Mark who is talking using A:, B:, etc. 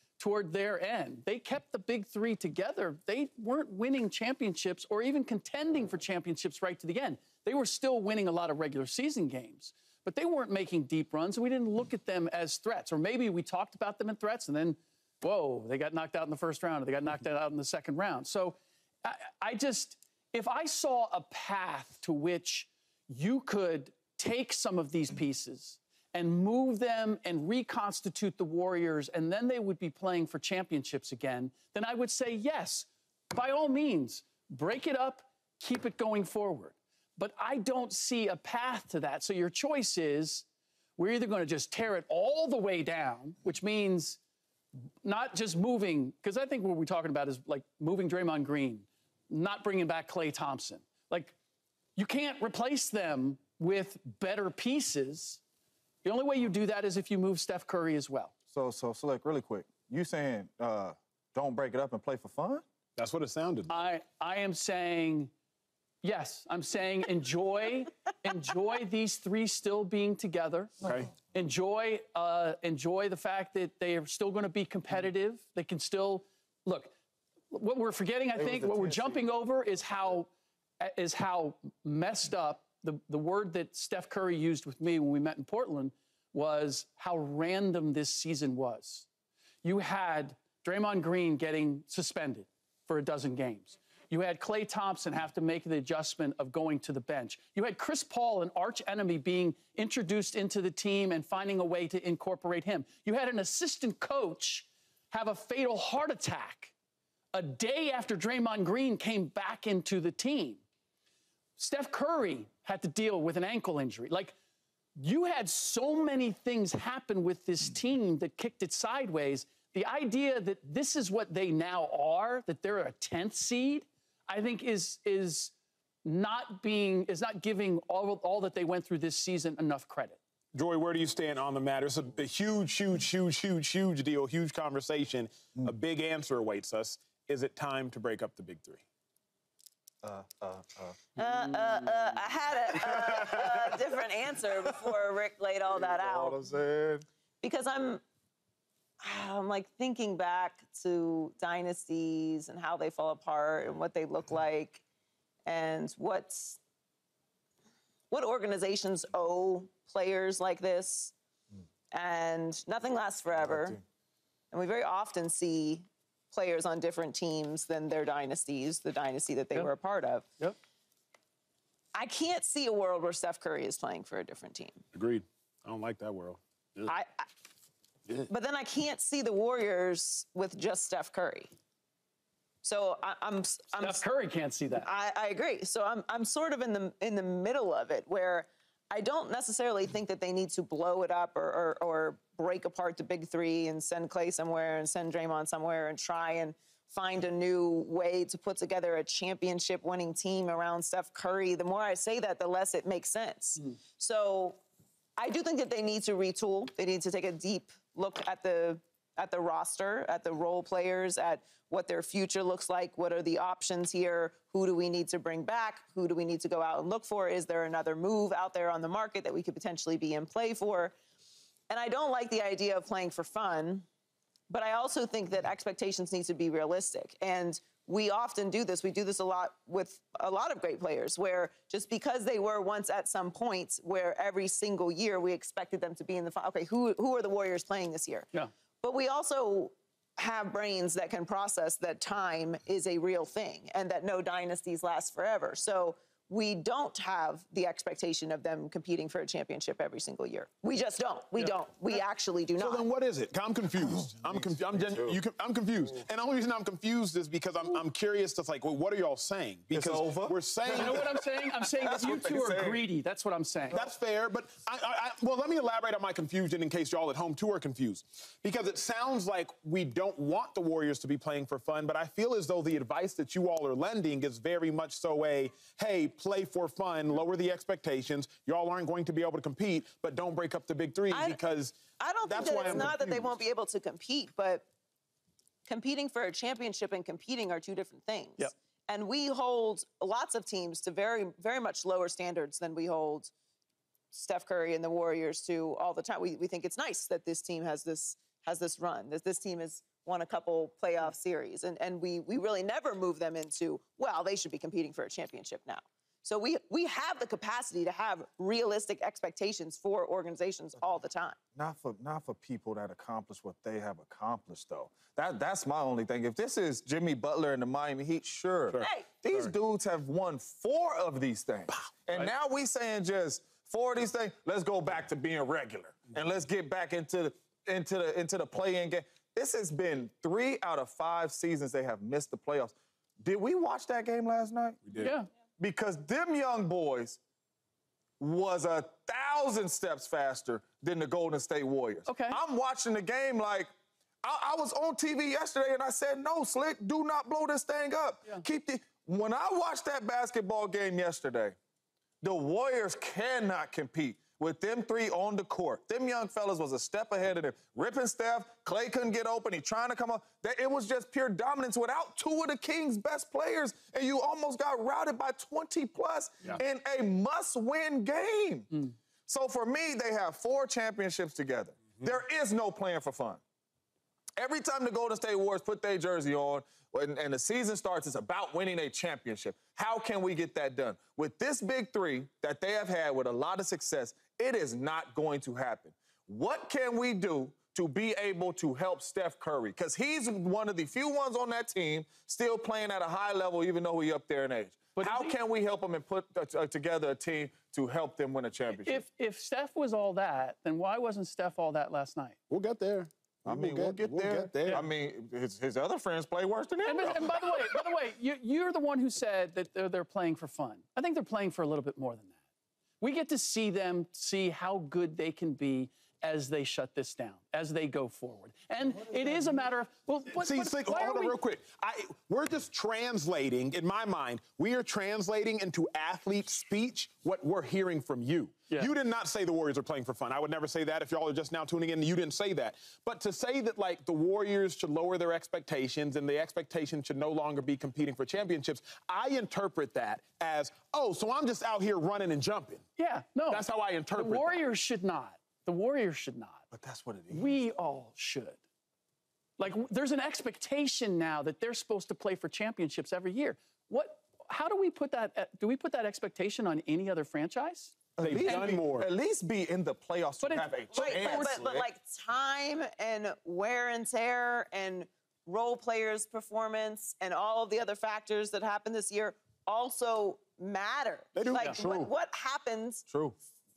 A: toward their end. They kept the big three together. They weren't winning championships or even contending for championships right to the end. They were still winning a lot of regular season games but they weren't making deep runs, and we didn't look at them as threats. Or maybe we talked about them in threats, and then, whoa, they got knocked out in the first round, or they got knocked out in the second round. So I, I just, if I saw a path to which you could take some of these pieces and move them and reconstitute the Warriors, and then they would be playing for championships again, then I would say yes, by all means, break it up, keep it going forward. But I don't see a path to that. So your choice is we're either going to just tear it all the way down, which means not just moving, because I think what we're talking about is like moving Draymond Green, not bringing back Klay Thompson. Like, you can't replace them with better pieces. The only way you do that is if you move Steph Curry as well.
B: So, so, so, like, really quick, you saying uh, don't break it up and play for fun?
C: That's what it sounded.
A: Like. I, I am saying Yes, I'm saying enjoy, enjoy these three still being together.
C: Okay.
A: Enjoy, uh, enjoy the fact that they are still going to be competitive. They can still look. What we're forgetting, I think, what we're jumping over is how is how messed up the the word that Steph Curry used with me when we met in Portland was how random this season was. You had Draymond Green getting suspended for a dozen games. You had Klay Thompson have to make the adjustment of going to the bench. You had Chris Paul, an arch enemy, being introduced into the team and finding a way to incorporate him. You had an assistant coach have a fatal heart attack a day after Draymond Green came back into the team. Steph Curry had to deal with an ankle injury. Like, you had so many things happen with this team that kicked it sideways. The idea that this is what they now are, that they're a 10th seed, I think is is not being is not giving all all that they went through this season enough credit.
C: Joy, where do you stand on the matter? It's a, a huge, huge, huge, huge, huge deal, huge conversation. Mm. A big answer awaits us. Is it time to break up the big three?
D: Uh, uh, uh. Uh, uh, uh, I had a, a, different answer before Ric laid all that out.
B: What I'm saying.
D: Because I'm I'm like thinking back to dynasties and how they fall apart and what they look mm-hmm. like and what's what organizations owe players like this. Mm. And nothing lasts forever. And we very often see players on different teams than their dynasties, the dynasty that they yep. were a part of.
A: Yep.
D: I can't see a world where Steph Curry is playing for a different team.
C: Agreed. I don't like that world.
D: I, I But then I can't see the Warriors with just Steph Curry. So I, I'm, I'm
A: Steph Curry can't see that.
D: I, I agree. So I'm, I'm sort of in the in the middle of it where I don't necessarily think that they need to blow it up or, or, or break apart the big three and send Klay somewhere and send Draymond somewhere and try and find a new way to put together a championship winning team around Steph Curry. The more I say that, the less it makes sense. Hmm. So I do think that they need to retool. They need to take a deep look at the at the roster, at the role players, at what their future looks like. What are the options here? Who do we need to bring back? Who do we need to go out and look for? Is there another move out there on the market that we could potentially be in play for? And I don't like the idea of playing for fun, but I also think that expectations need to be realistic. And we often do this. We do this a lot with a lot of great players where just because they were once at some point where every single year we expected them to be in the final. Okay, who, who are the Warriors playing this year?
A: Yeah.
D: But we also have brains that can process that time is a real thing and that no dynasties last forever. So we don't have the expectation of them competing for a championship every single year. We just don't. We don't. We actually do
C: So
D: not.
C: So then what is it? I'm confused. I'm, conf- I'm, gen- you con- I'm confused. And the only reason I'm confused is because I'm, I'm curious. It's like, well, what are y'all saying? Because
B: over?
C: we're saying
A: You know what I'm saying? I'm saying that you two are
B: say.
A: greedy. That's what I'm saying.
C: That's fair, but I, I, I, well, let me elaborate on my confusion in case y'all at home too are confused. Because it sounds like we don't want the Warriors to be playing for fun, but I feel as though the advice that you all are lending is very much so a, hey, play for fun, lower the expectations. Y'all aren't going to be able to compete, but don't break up the big three
D: I-
C: because
D: I don't think that it's
C: I'm
D: not that they won't be able to compete, but competing for a championship and competing are two different things.
C: Yep.
D: And we hold lots of teams to very, very much lower standards than we hold Steph Curry and the Warriors to all the time. We, we think it's nice that this team has this has this run, that this team has won a couple playoff series. And, and we, we really never move them into, well, they should be competing for a championship now. So we, we have the capacity to have realistic expectations for organizations all the time.
B: Not for not for people that accomplish what they have accomplished though. That that's my only thing. If this is Jimmy Butler and the Miami Heat, sure.
D: Hey.
B: These dudes have won four of these things. And now we saying just four of these things, let's go back to being regular. Mm-hmm. And let's get back into the into the into the play-in game. This has been three out of five seasons they have missed the playoffs. Did we watch that game last night? We did.
A: Yeah.
B: Because them young boys was a thousand steps faster than the Golden State Warriors.
A: Okay.
B: I'm watching the game like I, I was on TV yesterday and I said, no, Slick, do not blow this thing up. Keep the when I watched that basketball game yesterday, the Warriors cannot compete with them three on the court. Them young fellas was a step ahead of them. Ripping Steph, Klay couldn't get open. He trying to come up. That- It was just pure dominance without two of the Kings' best players, and you almost got routed by 20 plus in a must-win game. Hmm. So for me, they have four championships together. Mm-hmm. There is no plan for fun. Every time the Golden State Warriors put their jersey on and, and the season starts, it's about winning a championship. How can we get that done? With this big three that they have had with a lot of success, it is not going to happen. What can we do to be able to help Steph Curry? Because he's one of the few ones on that team still playing at a high level, even though he's up there in age.
A: But
B: how
A: he-
B: can we help him and put uh, uh, together a team to help them win a championship?
A: If if Steph was all that, then why wasn't Steph all that last night?
C: we'll get there.
B: I mean, we'll get, there. We'll get there. I mean, his, his other friends play worse than him.
A: And, and by the way, by the way, you, you're the one who said that they're, they're playing for fun. I think they're playing for a little bit more than that. We get to see them see how good they can be as they shut this down, as they go forward. And it is a matter of well, what,
C: See,
A: why
C: hold on
A: we-
C: real quick. I, we're just translating, in my mind, we are translating into athlete speech what we're hearing from you.
A: Yeah.
C: You did not say the Warriors are playing for fun. I would never say that if y'all are just now tuning in. You didn't say that. But to say that, like, the Warriors should lower their expectations and the expectation should no longer be competing for championships, I interpret that as, oh, so I'm just out here running and jumping.
A: Yeah, no.
C: That's how I interpret
A: The
C: that.
A: Warriors should not. The Warriors should not.
B: But that's what it is.
A: We all should. Like, there's an expectation now that they're supposed to play for championships every year. What? How do we put that? uh, Do we put that expectation on any other franchise?
C: They've
B: least
C: done
B: be-
C: more.
B: At least be in the playoffs to
A: But it-
B: have a
D: But,
B: chance.
D: but, but, but like time and wear and tear and role players' performance and all of the other factors that happened this year also matter.
C: They do.
D: Like
C: Yeah. True.
D: what, what happens
B: True.